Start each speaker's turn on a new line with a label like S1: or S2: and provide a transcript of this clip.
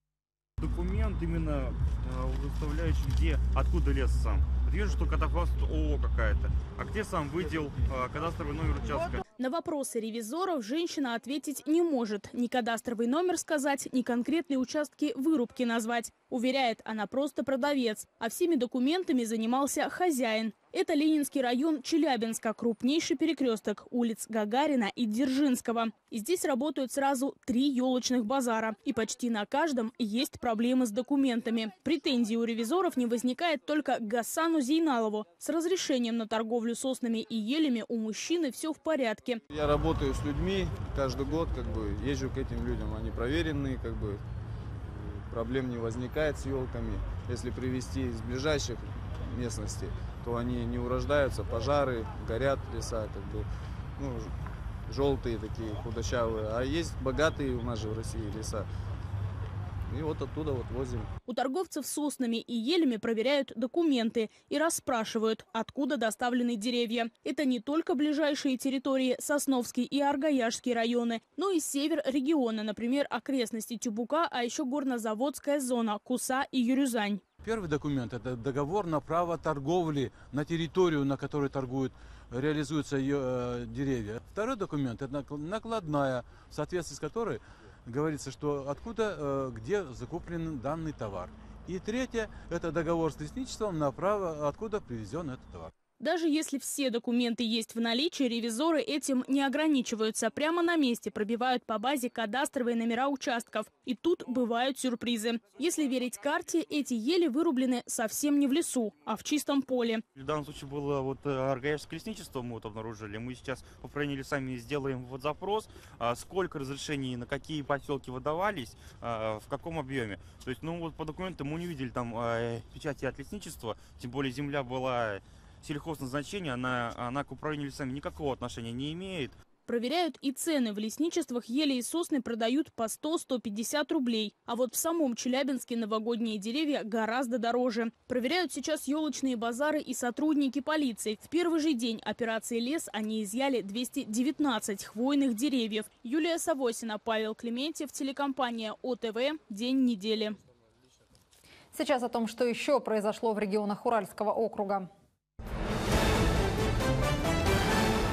S1: Документ именно э, удоставляющий, где, откуда лес сам. Вижу, что катафаст ООО какая-то. А где сам выдел э, кадастровый номер участка?
S2: На вопросы ревизоров женщина ответить не может. Ни кадастровый номер сказать, ни конкретные участки вырубки назвать. Уверяет, она просто продавец, а всеми документами занимался хозяин. Это Ленинский район Челябинска, крупнейший перекресток улиц Гагарина и Дзержинского. И здесь работают сразу три елочных базара. И почти на каждом есть проблемы с документами. Претензий у ревизоров не возникает только Гасану Зейналову. С разрешением на торговлю соснами и елями у мужчины все в порядке.
S3: Я работаю с людьми каждый год, как бы езжу к этим людям, они проверенные, как бы проблем не возникает с елками. Если привезти из ближайших местностей, то они не урождаются, пожары, горят леса, как бы, ну, желтые такие, худощавые. А есть богатые у нас же в России леса. И вот оттуда вот возим.
S2: У торговцев соснами и елями проверяют документы и расспрашивают, откуда доставлены деревья. Это не только ближайшие территории Сосновский и Аргаяшский районы, но и север региона, например, окрестности Тюбука, а еще горнозаводская зона Куса и Юрюзань.
S4: Первый документ – это договор на право торговли на территорию, на которой торгуют, реализуются ее э, деревья. Второй документ – это накладная, в соответствии с которой говорится, что откуда, э, где закуплен данный товар. И третье – это договор с лесничеством на право, откуда привезен этот товар.
S2: Даже если все документы есть в наличии, ревизоры этим не ограничиваются. Прямо на месте пробивают по базе кадастровые номера участков. И тут бывают сюрпризы. Если верить карте, эти ели вырублены совсем не в лесу, а в чистом поле.
S1: В данном случае было вот э, Аргаевское лесничество мы вот обнаружили. Мы сейчас по управлению лесами сделаем вот запрос, а сколько разрешений на какие поселки выдавались, а, в каком объеме. То есть, ну вот по документам мы не видели там э, печати от лесничества, тем более земля была сельхозназначения, она, она к управлению лесами никакого отношения не имеет.
S2: Проверяют и цены. В лесничествах ели и сосны продают по 100-150 рублей. А вот в самом Челябинске новогодние деревья гораздо дороже. Проверяют сейчас елочные базары и сотрудники полиции. В первый же день операции «Лес» они изъяли 219 хвойных деревьев. Юлия Савосина, Павел Клементьев, телекомпания ОТВ. День недели.
S5: Сейчас о том, что еще произошло в регионах Уральского округа.